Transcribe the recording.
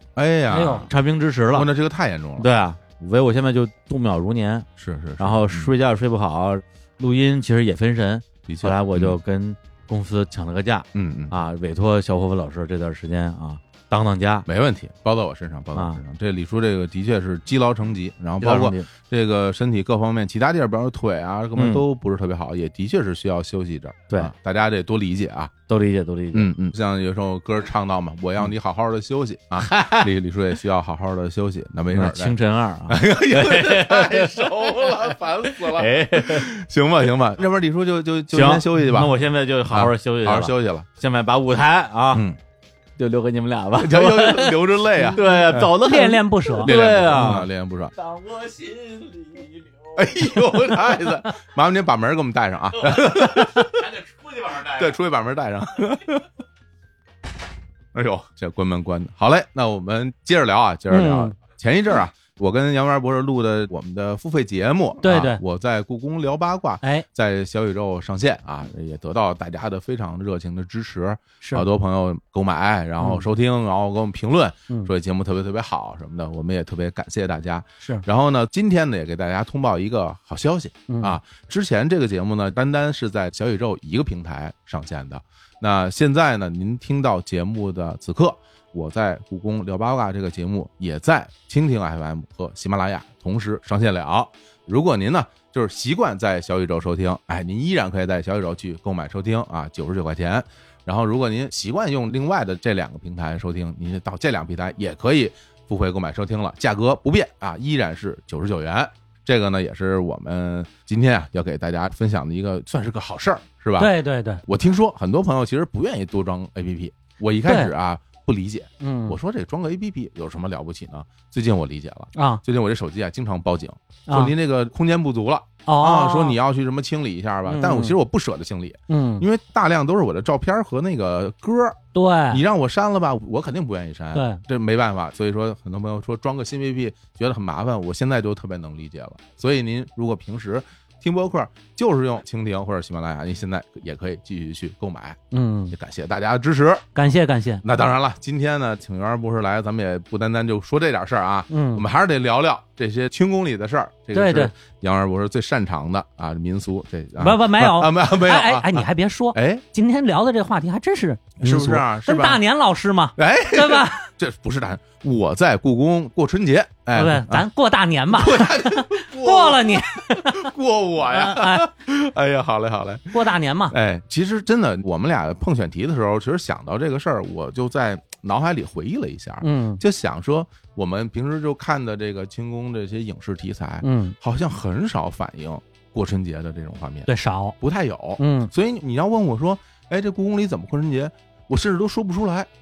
哎呀，哎呦蝉鸣之时哇了。那这个太严重了，对啊，所以我现在就度秒如年，是是，是然后嗯睡觉也睡不好，录音其实也分神。的确，后来我就跟公司请了个假嗯嗯嗯啊，委托小伙伴老师这段时间啊当当家，没问题，包到我身上，包啊到我身上。这李叔这个的确是积劳成疾，然后包括这个身体各方面，其他地儿，比方说腿啊，各方嗯面都不是特别好，也的确是需要休息一阵儿。对啊大家得多理解啊。都理解都理解。嗯嗯，像有首歌唱到嘛，我要你好好的休息 啊。李李叔也需要好好的休息，那没事那儿。哎清晨二啊，来太熟了，烦死了。哎，行吧行吧，要不然李叔就就就行，先休息去吧啊那，我现在就好好休息去好了，好休息 了。现在把舞台啊嗯，就留给你们俩吧。要要 流着泪啊，对啊，走的恋恋不舍， 对啊啊，恋恋不舍。当我心里留，哎呦，太子，麻烦您把门给我们带上啊！咱得出去玩儿 对，出去把门带上。 哎呦，这关门关的。好嘞，那我们接着聊啊，接着聊啊。嗯前一阵儿啊，我跟杨元博士录的我们的付费节目，对啊对我在故宫聊八卦，哎，在小宇宙上线啊，也得到大家的非常热情的支持，是好多朋友购买，然后嗯收听，然后给我们评论，嗯说节目特别特别好什么的，我们也特别感谢大家。是然后呢，今天呢也给大家通报一个好消息，嗯啊，之前这个节目呢，单单是在小宇宙一个平台上线的。那现在呢，您听到节目的此刻，我在故宫聊八卦这个节目也在蜻蜓 FM 和喜马拉雅同时上线了。如果您呢就是习惯在小宇宙收听，哎，您依然可以在小宇宙去购买收听啊，九十九块钱。然后，如果您习惯用另外的这两个平台收听，您到这两个平台也可以付费购买收听了，价格不变啊，依然是九十九元。这个呢，也是我们今天啊要给大家分享的一个，算是个好事儿，是吧？。对对对，我听说很多朋友其实不愿意多装 APP，我一开始啊不理解，嗯，我说这装个 APP 有什么了不起呢？最近我理解了，啊最近我这手机啊经常报警，说啊您这个空间不足了哦啊，说你要去什么清理一下吧嗯。但我其实我不舍得清理，嗯，因为大量都是我的照片和那个歌儿，对，你让我删了吧，我肯定不愿意删，哎对，这没办法。所以说，很多朋友说装个新 APP 觉得很麻烦，我现在就特别能理解了。所以您如果平时听播客就是用蜻蜓或者喜马拉雅，您现在也可以继续去购买。嗯也，感谢大家的支持。感谢感谢，那当然了，今天呢，请袁博士来，咱们也不单单就说这点事儿啊，嗯，我们还是得聊聊这些清宫里的事儿。这个对是对杨元博士最擅长的啊，民俗这啊不不没有啊没有没有啊哎哎哎，你还别说，哎今天聊的这话题还真是是不民俗是啊？是跟吧大？年老 师嘛，哎，对吧？这不是大，我在故宫过春节，对哎不，对啊？咱过大年吧，过大年过了年，过我呀！哎， 哎呀，好嘞好嘞，过大年嘛，哎，其实真的，我们俩碰选题的时候，其实想到这个事儿，我就在脑海里回忆了一下，嗯就想说，我们平时就看的这个清宫这些影视题材，嗯，好像很少反映过春节的这种画面，对，少，不太有。嗯所以你要问我说，哎，这故宫里怎么过春节？我甚至都说不出来，